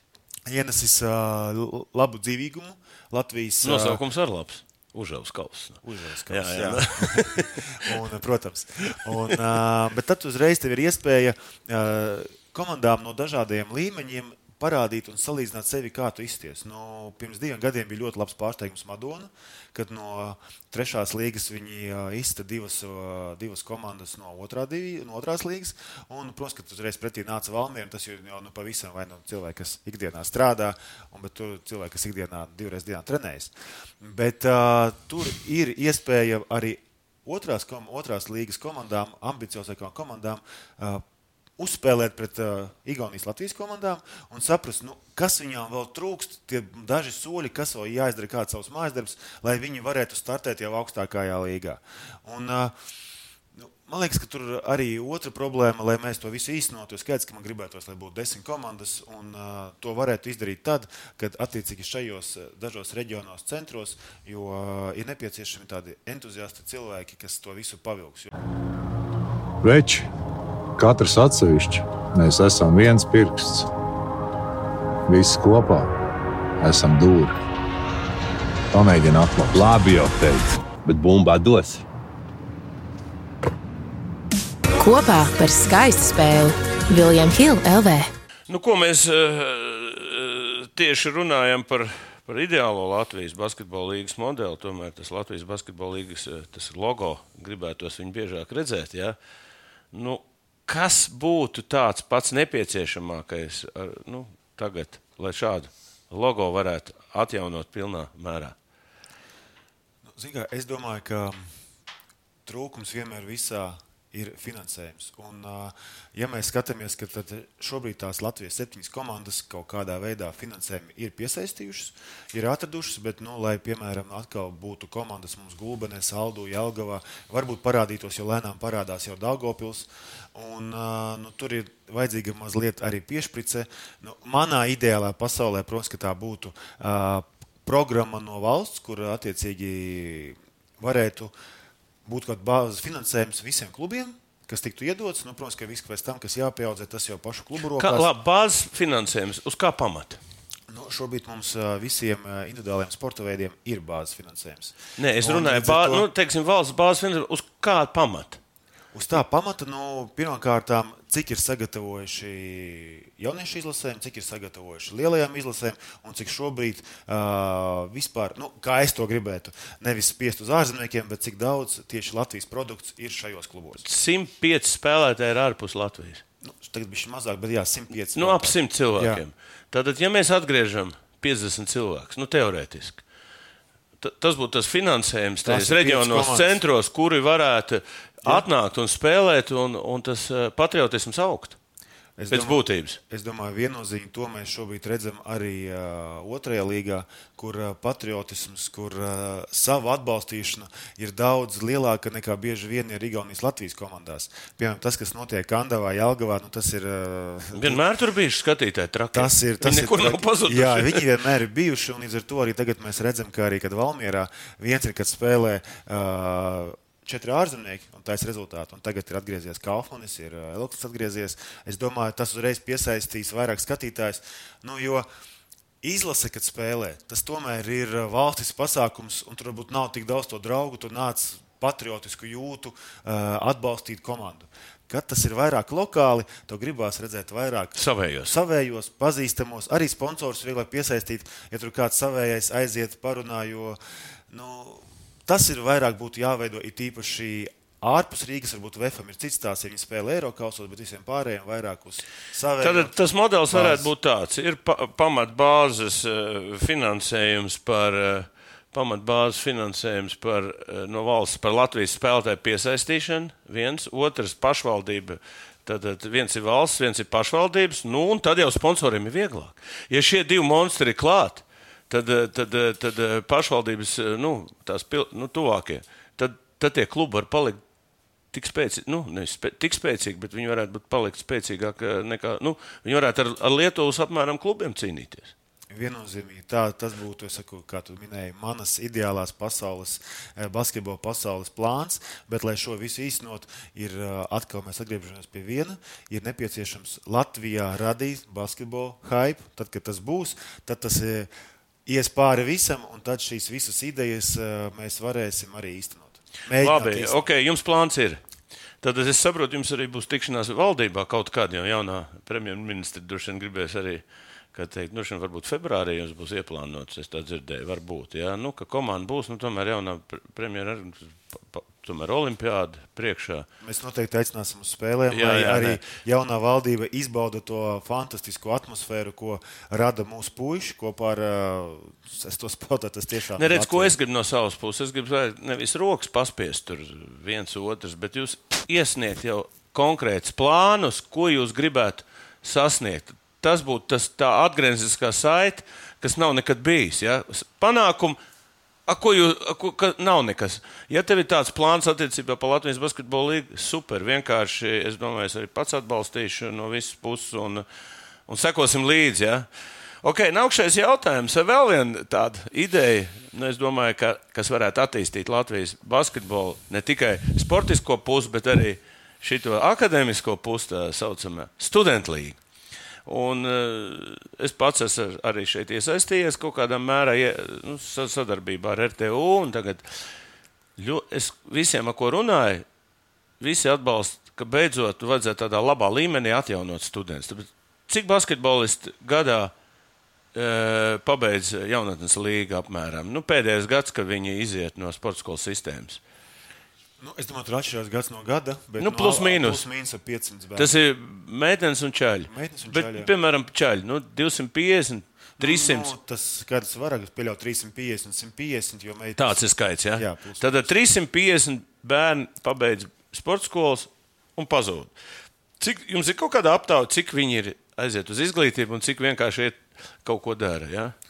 ienesis uh, labu dzīvīgumu. Latvijas nosaukums ar labs. Užavs kausa. Užavs kausa, jā, jā. jā. un, protams. Un, uh, bet tad uzreiz tev ir iespēja uh, komandām no dažādiem līmeņiem parādīt un salīdzināt sevi, kā tu izties. Nu, pirms diviem gadiem bija ļoti labs pārsteigums Madona, kad no trešās līgas viņi izta divas, divas komandas no, otrā divi, no otrās līgas. Un, protams, ka uzreiz pretī nāca Valmiera. Tas jau nu, pavisam vai nu cilvēki, kas ikdienā strādā, un tur cilvēki, kas ikdienā divreiz dienā trenējas. Bet uh, tur ir iespēja arī otrās, kom, otrās līgas komandām, ambiciozākām komandām. Uh, uzspēlēt pret uh, Igaunijas Latvijas komandām un saprast, nu, kas viņām vēl trūkst, tie daži soļi, kas vēl jāizdara, kāds savs mājas darbs, lai viņi varētu startēt jau augstākajā līgā. Un, uh, nu, man liekas, ka tur arī otra problēma, lai mēs to visu īstenotu. Ir skaidrs, ka man gribētos, lai būtu desmit komandas, un uh, to varētu izdarīt tad, kad attiecīgi šajos dažos reģionos, centros, jo uh, ir nepieciešami tādi entuziasti cilvēki, kas to visu pavilks. Veči! Katrs atsevišķi mēs esam viens pirksts. Visi kopā esam dūri. Pamēģini atklāt. Labi, jau teicu, bet bumbā dos. Kopā par skaistu spēli Viljams Hilde LV. Nu, ko mēs uh, tieši runājam par, par ideālo Latvijas basketbola līnijas modeli? Tomēr tas Latvijas basketbola līnijas tas logo gribētos viņu biežāk redzēt. Ja? Nu, kas būtu tāds pats nepieciešamākais ar, nu, tagad, lai šādu logo varētu atjaunot pilnā mērā? Nu, kā, es domāju, ka trūkums vienmēr visā ir finansējums. Un, ja mēs skatāmies, ka šobrīd tās Latvijas septiņas komandas kaut kādā veidā finansējumu ir piesaistījušas, ir atradušas, bet, nu, lai, piemēram, atkal būtu komandas mums Gulbenē, Saldu, Jelgavā, varbūt parādītos, jo lēnām parādās jau Daugopils, un nu, tur ir vajadzīga mazliet arī piešprice. Nu, manā ideālā pasaulē, protams, tā būtu uh, programma no valsts, kur attiecīgi varētu uh, būtu kaut kāds finansējums visiem klubiem. Kas tiktu iedots, nu, protams, ka viss pēc tam, kas jāpieaudzē, tas jau pašu klubu rokās. Kā labi, bāzes finansējums, uz kā pamata? Nu, šobrīd mums visiem individuāliem sporta veidiem ir bāzes finansējums. Nē, es Un runāju par to... nu, teiksim, valsts bāzes finansējumu. Uz kāda pamata? Uz tā pamata, nu, pirmkārt, cik ir sagatavojuši jauniešu izlasēm, cik ir sagatavojuši lielajām izlasēm, un cik šobrīd uh, vispār, nu, kā es to gribētu, nevis spiest uz ārzemniekiem, bet cik daudz tieši Latvijas produkts ir šajos klubos. 105 spēlētāji ir ārpus Latvijas. Nu, tagad bija mazāk, bet jā, 105. Nu, ap 100 cilvēkiem. Jā. Tātad, ja mēs atgriežam 50 cilvēkus, nu, teorētiski. Tas būtu tas finansējums tajos reģionos, centros, kuri varētu atnākt un spēlēt, un, un tas eh, patriotisms augt. Es Pēc domāju, būtības. Es domāju, viennozīmīgi to mēs šobrīd redzam arī uh, otrajā līgā, kur uh, patriotisms, kur uh, savu atbalstīšana ir daudz lielāka nekā bieži vien ir Igaunijas Latvijas komandās. Piemēram, tas, kas notiek Kandavā, Jelgavā, nu, tas ir. Uh, vienmēr tur bijuši skatītāji traki. Tas ir. Tas viņi nekur ir, nav pazuduši. Jā, viņi vienmēr ir bijuši, un līdz ar to arī tagad mēs redzam, ka arī, kad Valmierā viens ir, kad spēlē. Uh, četri ārzemnieki un taisa rezultātu. Un tagad ir atgriezies Kaufmanis, ir uh, Elks atgriezies. Es domāju, tas uzreiz piesaistīs vairāk skatītājus. Nu, jo izlase, kad spēlē, tas tomēr ir uh, valsts pasākums, un tur varbūt nav tik daudz to draugu. Tur nāc patriotisku jūtu, uh, atbalstīt komandu. Kad tas ir vairāk lokāli, to gribās redzēt vairāk savējos, savējos pazīstamos, arī sponsorus vieglāk piesaistīt. Ja tur kāds savējais aiziet, parunā, jo nu, Tas ir vairāk būtu jāveido it īpaši ārpus Rīgas. Varbūt VFM ir cits tās, ja viņi spēlē Eiropausos, bet visiem pārējiem vairāk uz saviem. Tad tas modelis varētu būt tāds. Ir pa, pamatbāzes eh, finansējums par. Eh, pamatbāzes finansējums par, eh, no valsts par Latvijas spēlētāju piesaistīšanu, viens, otrs pašvaldība Tad viens ir valsts, viens ir pašvaldības, nu, un tad jau sponsoriem ir vieglāk. Ja šie divi monstri ir klāti, tad, eh, tad, eh, tad eh, pašvaldības, nu, tās pil, nu, tuvākie, tad, tad tie klubi var palikt tik spēcīgi, nu, nevis spē, tik spēcīgi, bet viņi varētu būt palikt spēcīgāki nekā, nu, viņi varētu ar, ar Lietuvas apmēram klubiem cīnīties. Viennozīmīgi tā tas būtu, saku, kā tu minēji, manas ideālās pasaules, basketbola pasaules plāns. Bet, lai šo visu īstenot, ir atkal mēs atgriežamies pie viena. Ir nepieciešams Latvijā radīt basketbola hype. Tad, kad tas būs, tad tas ir ies pāri visam, un tad šīs visas idejas eh, mēs varēsim arī īstenot. Mēģināt Labi, īstenot. ok, jums plāns ir. Tad es saprotu, jums arī būs tikšanās valdībā kaut kāda jau jaunā premjerministra droši vien gribēs arī teikt, nu, šim varbūt februārī jums būs ieplānots, es tā dzirdēju, varbūt, jā, nu, ka komanda būs, nu, tomēr jaunā premjera, tomēr olimpiāda priekšā. Mēs noteikti aicināsim uz spēlēm, Jā, jā, arī nē. jaunā valdība izbauda to fantastisko atmosfēru, ko rada mūsu puiši kopā ar es to spēlēju. Tas tiešām Neredz, ko es gribu no savas puses. Es gribu nevis rokas paspiest tur viens otrs, bet jūs iesniegt jau konkrētus plānus, ko jūs gribētu sasniegt. Tas būtu tas tā atgriezniskā saite, kas nav nekad bijis. Ja? Panākumu, a, ko jūs, a, ko, ka nav nekas. Ja tev ir tāds plāns attiecībā par Latvijas basketbola līniju, super. Vienkārši es domāju, es arī pats atbalstīšu no visas puses un, un sekosim līdzi. Ja? Ok, nākamais jautājums. Vēl viena tāda ideja, nu, domāju, ka, kas varētu attīstīt Latvijas basketbolu ne tikai sportisko pusi, bet arī šo akadēmisko pusi, tā saucamā studentu līniju. Un, uh, es pats esmu ar- arī šeit iesaistījies kaut kādā mērā nu, sa- sadarbībā ar RTU. Tagad ļo, es visiem, ar ko runāju, visi atbalsta, ka beidzot vajadzētu tādā labā līmenī atjaunot studentus. Tāpēc, cik basketbolisti gadā e, pabeidz jaunatnes līga apmēram? Nu, pēdējais gads, kad viņi iziet no sporta skolas sistēmas. Nu, es domāju, tur atšķirās gads no gada. Bet, Nu, plus mīnus. Plus mīnus ap 500 bērnu. Tas ir meitenes un čaļi. Meitenes un Bet, čaļi, jā. piemēram, čaļi nu, 250, 300. Nu, tas skaits var pieļaut 350 un 150. jo meitas- Tāds ir skaits. Ja? Jā, plus. Tad 350 bērni pabeidz sporta skolas un pazūd. Cik, jums ir kaut kāda aptauja, cik viņi ir aiziet uz izglītību un cik vienkārši iet kaut ko dara? Ja?